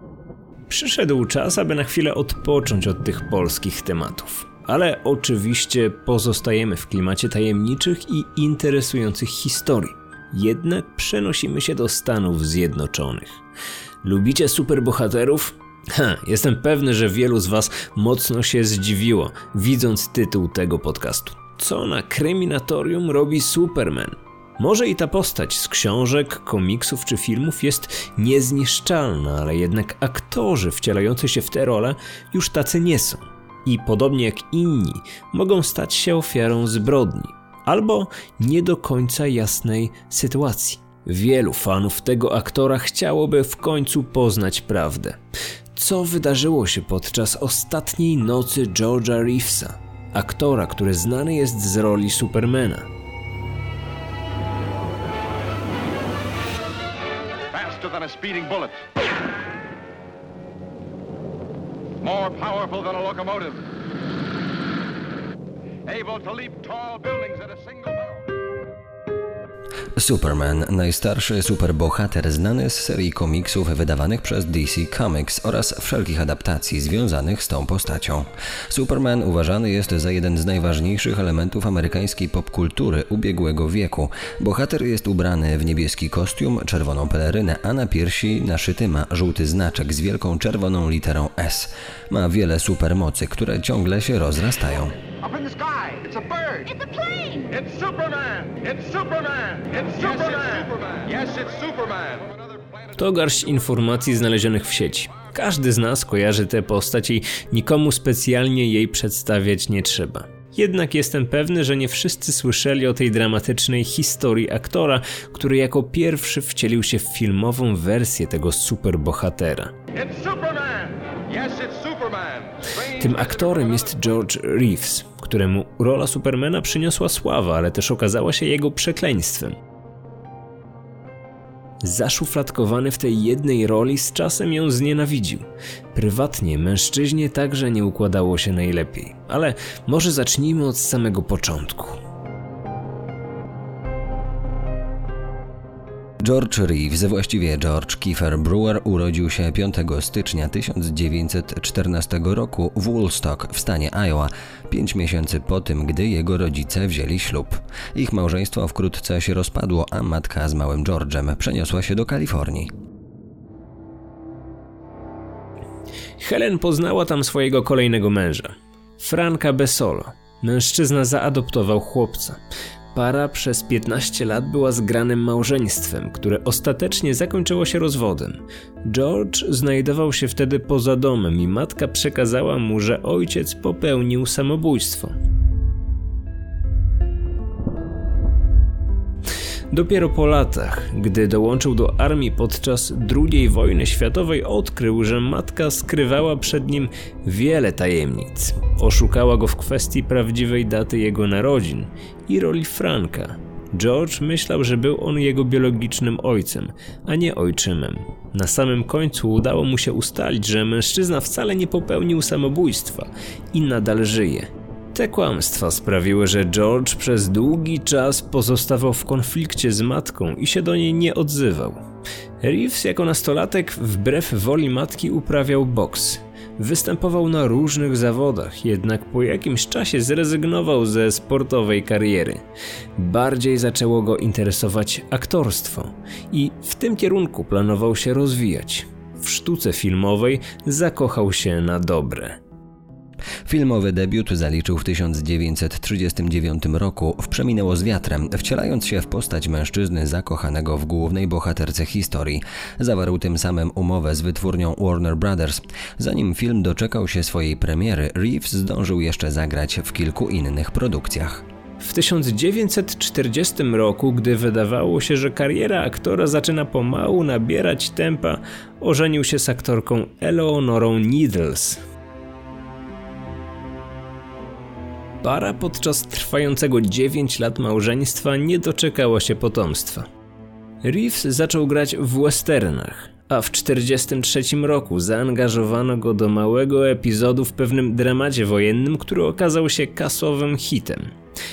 Przyszedł czas, aby na chwilę odpocząć od tych polskich tematów. Ale oczywiście pozostajemy w klimacie tajemniczych i interesujących historii. Jednak przenosimy się do Stanów Zjednoczonych. Lubicie superbohaterów? Ha, jestem pewny, że wielu z Was mocno się zdziwiło, widząc tytuł tego podcastu. Co na kryminatorium robi Superman? Może i ta postać z książek, komiksów czy filmów jest niezniszczalna, ale jednak aktorzy wcielający się w te role już tacy nie są. I podobnie jak inni, mogą stać się ofiarą zbrodni albo nie do końca jasnej sytuacji. Wielu fanów tego aktora chciałoby w końcu poznać prawdę. Co wydarzyło się podczas ostatniej nocy George'a Reevesa, aktora, który znany jest z roli Supermana? A speeding bullet. More powerful than a locomotive. Able to leap tall buildings at a single. Superman, najstarszy superbohater znany z serii komiksów wydawanych przez DC Comics oraz wszelkich adaptacji związanych z tą postacią. Superman uważany jest za jeden z najważniejszych elementów amerykańskiej popkultury ubiegłego wieku. Bohater jest ubrany w niebieski kostium, czerwoną pelerynę, a na piersi naszyty ma żółty znaczek z wielką czerwoną literą S. Ma wiele supermocy, które ciągle się rozrastają. Up in the sky, it's a bird. It's a plane! It's Superman! It's Superman! It's Superman! Yes, it's Superman! To garść informacji znalezionych w sieci. Każdy z nas kojarzy tę postać i nikomu specjalnie jej przedstawiać nie trzeba. Jednak jestem pewny, że nie wszyscy słyszeli o tej dramatycznej historii aktora, który jako pierwszy wcielił się w filmową wersję tego superbohatera. It's Superman! Yes, it's Superman! Tym aktorem jest George Reeves, któremu rola Supermana przyniosła sławę, ale też okazała się jego przekleństwem. Zaszufladkowany w tej jednej roli z czasem ją znienawidził. Prywatnie mężczyźnie także nie układało się najlepiej, ale może zacznijmy od samego początku. George Reeves, właściwie George Kiefer Brewer, urodził się 5 stycznia 1914 roku w Woolstock w stanie Iowa, pięć miesięcy po tym, gdy jego rodzice wzięli ślub. Ich małżeństwo wkrótce się rozpadło, a matka z małym George'em przeniosła się do Kalifornii. Helen poznała tam swojego kolejnego męża, Franka Besolo. Mężczyzna zaadoptował chłopca. Para przez 15 lat była zgranym małżeństwem, które ostatecznie zakończyło się rozwodem. George znajdował się wtedy poza domem i matka przekazała mu, że ojciec popełnił samobójstwo. Dopiero po latach, gdy dołączył do armii podczas II wojny światowej, odkrył, że matka skrywała przed nim wiele tajemnic. Oszukała go w kwestii prawdziwej daty jego narodzin i roli Franka. George myślał, że był on jego biologicznym ojcem, a nie ojczymem. Na samym końcu udało mu się ustalić, że mężczyzna wcale nie popełnił samobójstwa i nadal żyje. Te kłamstwa sprawiły, że George przez długi czas pozostawał w konflikcie z matką i się do niej nie odzywał. Reeves jako nastolatek wbrew woli matki uprawiał boks. Występował na różnych zawodach, jednak po jakimś czasie zrezygnował ze sportowej kariery. Bardziej zaczęło go interesować aktorstwo i w tym kierunku planował się rozwijać. W sztuce filmowej zakochał się na dobre. Filmowy debiut zaliczył w 1939 roku w Przeminęło z wiatrem, wcielając się w postać mężczyzny zakochanego w głównej bohaterce historii. Zawarł tym samym umowę z wytwórnią Warner Brothers. Zanim film doczekał się swojej premiery, Reeves zdążył jeszcze zagrać w kilku innych produkcjach. W 1940 roku, gdy wydawało się, że kariera aktora zaczyna pomału nabierać tempa, ożenił się z aktorką Eleonorą Needles. Para podczas trwającego 9 lat małżeństwa nie doczekała się potomstwa. Reeves zaczął grać w westernach, a w 1943 roku zaangażowano go do małego epizodu w pewnym dramacie wojennym, który okazał się kasowym hitem.